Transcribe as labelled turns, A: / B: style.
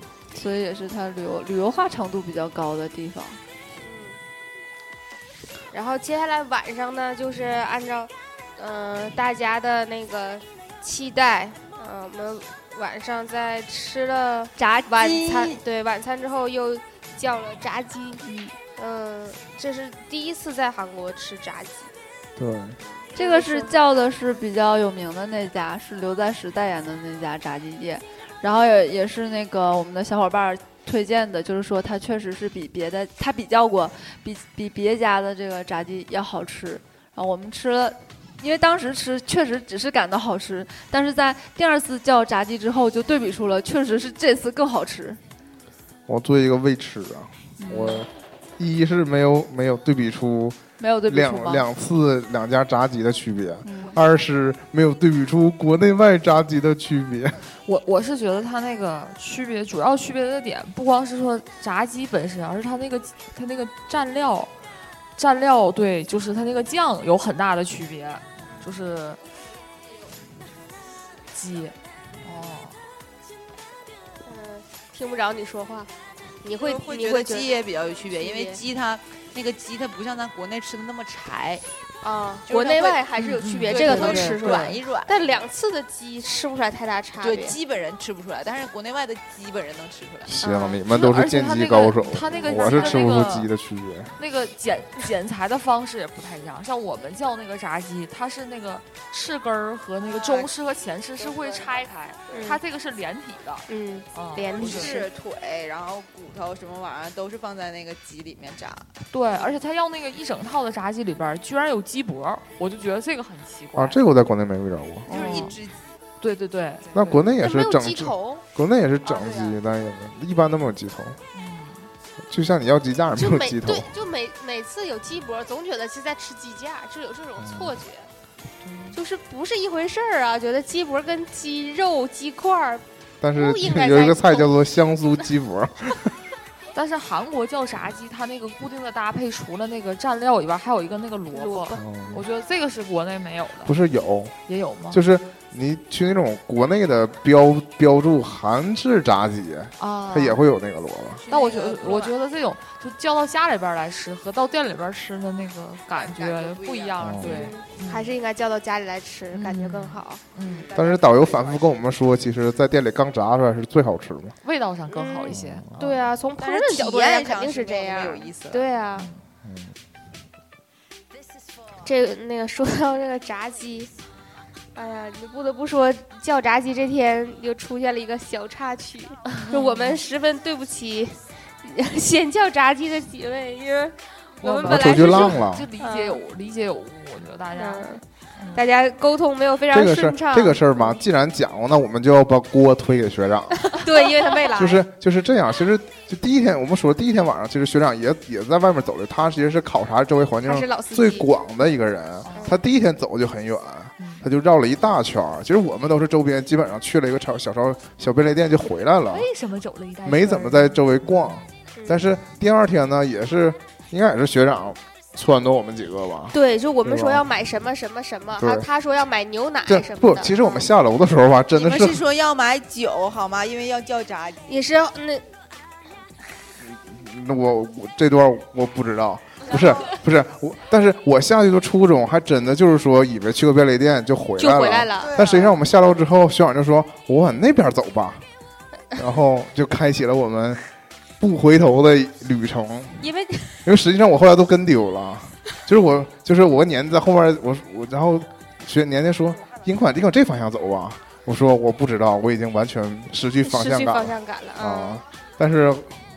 A: 所以也是他旅游旅游化程度比较高的地方。
B: 嗯然后接下来晚上呢，就是按照嗯、呃大家的那个期待，嗯、我们晚上在吃了
A: 炸
B: 晚餐，对晚餐之后又叫了炸鸡，嗯、这是第一次在韩国吃炸鸡，
C: 对，
A: 这个是叫的是比较有名的那家，是刘在石代言的那家炸鸡店，然后也也是那个我们的小伙伴儿推荐的，就是说它确实是比别的他比较过，比比别家的这个炸鸡要好吃。然后我们吃了，因为当时吃确实只是感到好吃，但是在第二次叫炸鸡之后，就对比出了确实是这次更好吃。嗯
C: 我做一个未吃啊，我一是没有没有对比出
A: 没有对比出
C: 两
A: 吗？
C: 两次两家炸鸡的区别，
A: 嗯
C: 二是没有对比出国内外炸鸡的区别。
D: 我我是觉得它那个区别，主要区别的点不光是说炸鸡本身，而是它那个它那个蘸料，蘸料对，就是它那个酱有很大的区别，就是鸡，哦，
B: 嗯，听不着你说话，你会
E: 会会
B: 你
E: 觉
B: 会
E: 得
B: 觉
E: 鸡也比较有区别，
B: 区
E: 因为
B: 别
E: 鸡它那个鸡它不像咱国内吃的那么柴，
B: 得啊，
E: 就是
B: 国内
E: 它会嗯
B: 外还是有区别，
E: 对
B: 这个
E: 它
B: 能
E: 会
B: 吃出来
E: 软一。软。
B: 但两次的鸡吃不出来太大差
E: 对，
B: 别。
E: 基本人吃不出来，但是国内外的基本人能吃出来。
C: 行，
D: 嗯
C: 你们都是剑击高手，
D: 它那个
C: 我是吃不出
D: 它那个
C: 鸡的区别。
D: 那个剪剪裁的方式也不太一样，像我们叫那个炸鸡，它是那个翅根儿和那个中翅和前翅是会拆开，
B: 嗯
D: 它这个是连体的，
B: 嗯，
D: 嗯，
B: 连
D: 不
B: 体
D: 是
E: 啊是腿，然后骨头什么玩意儿都是放在那个鸡里面炸。
D: 对，而且它要那个一整套的炸鸡里边儿居然有鸡脖儿，我就觉得这个很奇怪。
C: 啊，这个我在国内没遇着过。
A: 嗯 어.
F: 어.
E: 就是一
D: 哦
E: 只鸡。
D: 对对对，
C: 那国内也
B: 它
C: 是
B: 没有
C: 整
B: 鸡
C: 只，
B: 头，
C: 国内也是整鸡
B: 啊对，
C: 但也没一般都没有鸡头。
D: 嗯，
C: 就像你要鸡架也
B: 就
C: 没有
B: 每
C: 鸡头
B: 对，就每每次有鸡脖，总觉得是在吃鸡架，就有这种错觉。就是不是一回事儿啊！觉得鸡脖跟鸡肉、鸡块儿，
C: 但是
B: 都 应该
C: 有一个
B: 在
C: 菜
B: 做
C: 叫做香酥鸡脖，
D: 但是韩国叫炸鸡，它那个固定的搭配除了那个蘸料以外，还有一个那个萝卜，
B: 萝卜
C: 嗯
D: 哦我觉得这个是国内没有的，
C: 不是有，
D: 也有
B: 哦
D: 吗？
C: 就是你去那种国内的标标注韩式炸鸡，
B: 哦
D: 啊，
C: 它也会有那个萝卜。
D: 但我觉
E: 那
D: 得
E: 个，
D: 我觉得这种就叫到家里边儿来吃和到店里边儿吃的那个感觉
E: 感觉
D: 不
E: 不
D: 一
E: 一
D: 样
C: 样，
D: 对，嗯
B: 还是应该叫到家里来吃，感觉更
D: 嗯
B: 好。
D: 嗯，
C: 但是导游反复跟我们说，其实，在店里刚炸出来是最好吃嘛。
D: 味道上更好一些。
C: 嗯
B: 对啊，从烹
E: 但是
B: 饪角
E: 体
B: 度来
E: 验
B: 讲肯
E: 上
B: 定
E: 是
B: 是这样
E: 没有那么。有意思。，
B: 对啊，
C: 嗯，
B: 这个那个说到这个炸鸡，哎呀，你不得不说叫炸鸡这天又出现了一个小插曲，就我们十分对不起呃先叫炸鸡的几位，因为我们
C: 我
B: 本
C: 出
B: 来
C: 去
B: 是
C: 浪
B: 说，
C: 了
D: 这。理解有理解有误，我觉得大家
B: 嗯
D: 嗯
B: 大家沟通没有非
C: 这
B: 常
C: 个事儿
B: 顺畅，，
C: 这个事儿
B: 嗯
C: 嘛，既然讲过，那我们就要把锅推给学长。
B: 对，因为他没来，
C: 就是就是这样。其实就第一天，我们说第一天晚上，其实学长也也在外面走的，他其实是考察周围环境
B: 他是老司
C: 最
B: 机，哦
C: 广的一个人。他第一天走就很远，
B: 嗯
C: 他就绕了一大圈儿。其实我们都是周边，基本上去了一个超小超小便利店就回来
B: 哎
C: 了，
D: 为什么走了一代
C: 没怎么在周围逛。但是第二天呢，也是应该也是学长撺掇我们几个吧。
B: 对，就我们
C: 对
B: 说
C: 吧
B: 要买什么什么什么，
C: 对
B: 还有他说要买牛奶
C: 这
B: 什么
C: 不，
B: 的，
C: 其实我们下楼的时候吧，真
E: 你
C: 的
E: 们
C: 是
E: 是说要买酒好吗？因为要叫炸鸡。
B: 也是要那
C: 那我我这段我不知道，不是不是我，但是我下去的初衷还真的就是说，以为去个便利店就回
B: 就
C: 来
B: 回来了。
C: 了，
E: 啊
C: 但实际上我们下楼之后，学长就说我往那边走吧，然后就开启了我们不回头的旅程。
B: 因为
C: 因为实际上我后来都跟丢了，就是我就是我跟年年在后面，我我然后学年年说英款你往这方向走吧，我说我不知道，我已经完全失去方
B: 失
C: 向
B: 去
C: 感
B: 方
C: 了
B: 向感了嗯
C: 啊，但是